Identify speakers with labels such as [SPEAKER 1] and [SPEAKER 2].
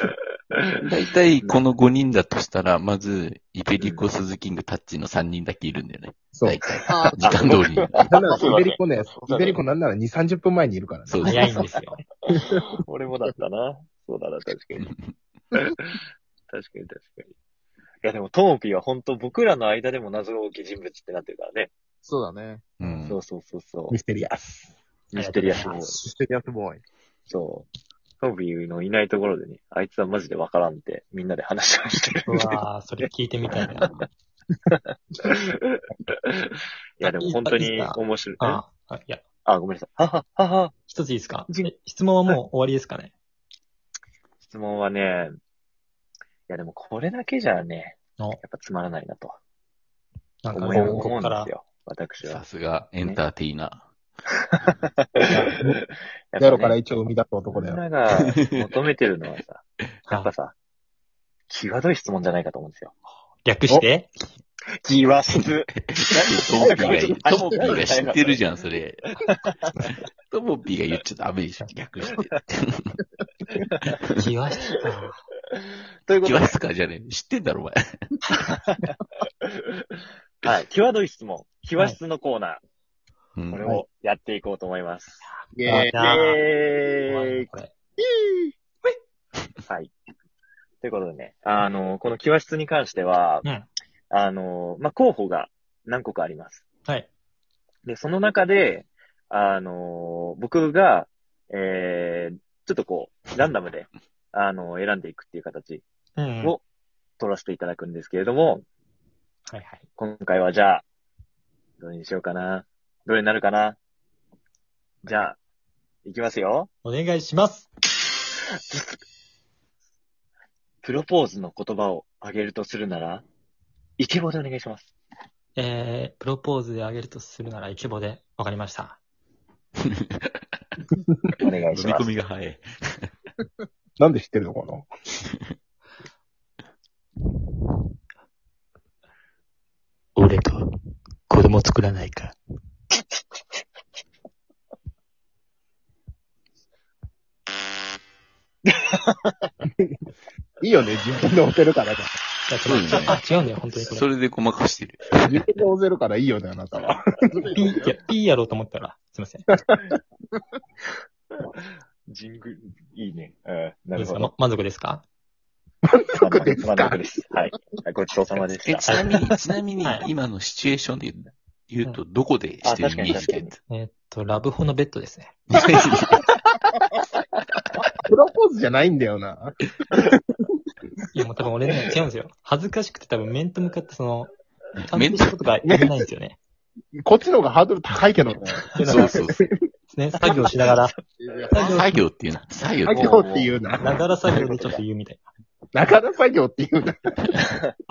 [SPEAKER 1] 大体この5人だとしたら、まず、イペリコ、スズキング、タッチの3人だけいるんだよね。
[SPEAKER 2] そう
[SPEAKER 1] 大。体。
[SPEAKER 3] あ
[SPEAKER 1] 時間通りに。
[SPEAKER 2] なんならイベリコね、
[SPEAKER 4] そうだね
[SPEAKER 2] イベリコなんなら2、30分前にいるからね。
[SPEAKER 1] そう
[SPEAKER 5] 早
[SPEAKER 1] で
[SPEAKER 5] いんですよ。
[SPEAKER 4] 俺もだったな。 そうだな、確かに。確かに確かに。いやでも、トモピーは本当僕らの間でも謎が大きい人物ってなってるからね。
[SPEAKER 3] そうだね。
[SPEAKER 1] うん
[SPEAKER 4] そうそうそうそ
[SPEAKER 2] ミステリアス。
[SPEAKER 4] う。ミステリアスボーイ。
[SPEAKER 3] ステリアスボーイ。
[SPEAKER 4] そう。トモピーのいないところでね、あいつはマジでわからんってみんなで話しましてる
[SPEAKER 5] う。わあ、それ聞いてみたいな。
[SPEAKER 4] いやでも本当に面白い。あ
[SPEAKER 5] ああ、いや、
[SPEAKER 4] あ、ごめんなさい。はは、はは。
[SPEAKER 5] 一ついいですか
[SPEAKER 4] じ
[SPEAKER 5] え質問はもう終わりですかね
[SPEAKER 4] 質問はね、いやでもこれだけじゃね、や
[SPEAKER 5] お
[SPEAKER 4] っぱつまらないなと。
[SPEAKER 5] なんか
[SPEAKER 4] 思
[SPEAKER 5] ね、
[SPEAKER 4] い
[SPEAKER 5] こ
[SPEAKER 4] 思う
[SPEAKER 5] こ
[SPEAKER 4] ん
[SPEAKER 5] か
[SPEAKER 4] で
[SPEAKER 5] ら
[SPEAKER 4] す。よ。私は
[SPEAKER 1] さ。すが、エンターテイナ
[SPEAKER 4] やっぱね
[SPEAKER 2] ゼロから一を生み出す男だ
[SPEAKER 4] みん
[SPEAKER 2] よ。
[SPEAKER 4] なが求めてるのはさ、やっ
[SPEAKER 5] は
[SPEAKER 4] ぱ
[SPEAKER 5] い
[SPEAKER 4] さ、際どい質問じゃないかと思うんですよ。
[SPEAKER 5] 略して
[SPEAKER 4] 際質。
[SPEAKER 1] ー。トモピーが、トモピーが知ってるじゃん、それ。トモピーが言っちゃダメでしょ、逆して。
[SPEAKER 5] 気はしてた。
[SPEAKER 4] というこ
[SPEAKER 1] 気
[SPEAKER 4] と
[SPEAKER 1] はすかじゃねえ。知ってんだろ、お前。
[SPEAKER 4] で、はい、際どい質問、際質のコーナー、
[SPEAKER 1] う
[SPEAKER 4] これ
[SPEAKER 1] ん
[SPEAKER 4] をやっていこうと思います。
[SPEAKER 3] イ
[SPEAKER 5] 終わっ
[SPEAKER 3] ェーイ。
[SPEAKER 5] た終わる
[SPEAKER 4] え
[SPEAKER 5] なこれ
[SPEAKER 4] ー、はい。ということでね、あの、この際質に関しては、
[SPEAKER 5] うん
[SPEAKER 4] あの、まあ、候補が何個かあります。
[SPEAKER 5] はい。
[SPEAKER 4] で、その中で、あのー僕が、えー、ちょっとこう、ランダムで、あのー選んでいくっていう形
[SPEAKER 5] うん。
[SPEAKER 4] を取らせていただくんですけれども、
[SPEAKER 5] はいはい。
[SPEAKER 4] 今回はじゃあ、どれにしようかな。どれになるかな。じゃあ、いきますよ。
[SPEAKER 5] お願いします。
[SPEAKER 4] プロポーズの言葉をあげるとするなら、イケボでお願いします。
[SPEAKER 5] えー、プロポーズであげるとするならイケボで。わかりました。
[SPEAKER 4] お願い
[SPEAKER 1] 飲
[SPEAKER 4] し
[SPEAKER 1] み
[SPEAKER 4] ま
[SPEAKER 1] 込
[SPEAKER 4] す。
[SPEAKER 1] みが早い。
[SPEAKER 2] なんで知ってるのかな
[SPEAKER 5] 俺と子供作らないか。
[SPEAKER 2] いいよね、自分で押せるからね。
[SPEAKER 1] そうですね
[SPEAKER 5] 違うんだよ、本当にこ
[SPEAKER 1] それでごまかしてる。
[SPEAKER 2] 自分で押せるからいいよね、あなたは。
[SPEAKER 5] れ。ピー、いや、ピーやろうと思ったら、すいません。
[SPEAKER 4] ジング、いいね。うん、
[SPEAKER 5] い
[SPEAKER 4] ない
[SPEAKER 5] で
[SPEAKER 4] る
[SPEAKER 5] す
[SPEAKER 4] ほ
[SPEAKER 5] か
[SPEAKER 4] ど。
[SPEAKER 5] ま満足ですか
[SPEAKER 4] 満
[SPEAKER 2] 足ですか
[SPEAKER 4] 満足です。はい。ごちそうさまでし
[SPEAKER 1] え、
[SPEAKER 4] た。
[SPEAKER 1] ちなみに、ちなみに
[SPEAKER 5] はい、
[SPEAKER 1] 今のシチュエーションで言うと、どこでしてるんですけど。
[SPEAKER 5] えーっと、ラブホのベッドですね。
[SPEAKER 2] プロポーズじゃないんだよな。
[SPEAKER 5] いや、もう多分俺ね、違うんですよ。恥ずかしくて多分面と向かってその、ちゃん
[SPEAKER 1] 面
[SPEAKER 5] と
[SPEAKER 1] と
[SPEAKER 5] したことが言えないんですよね。
[SPEAKER 2] こっちの方がハードル高いけどね。
[SPEAKER 5] でなん
[SPEAKER 1] そう
[SPEAKER 5] か
[SPEAKER 1] そうそう。
[SPEAKER 5] ね、作業しながら、
[SPEAKER 1] 作業っていうな。作業っ
[SPEAKER 2] 作
[SPEAKER 1] て。
[SPEAKER 2] 業っていうな。
[SPEAKER 5] ながら作業でちょっと言うみたい
[SPEAKER 2] なかなか作業っていうな。
[SPEAKER 5] な。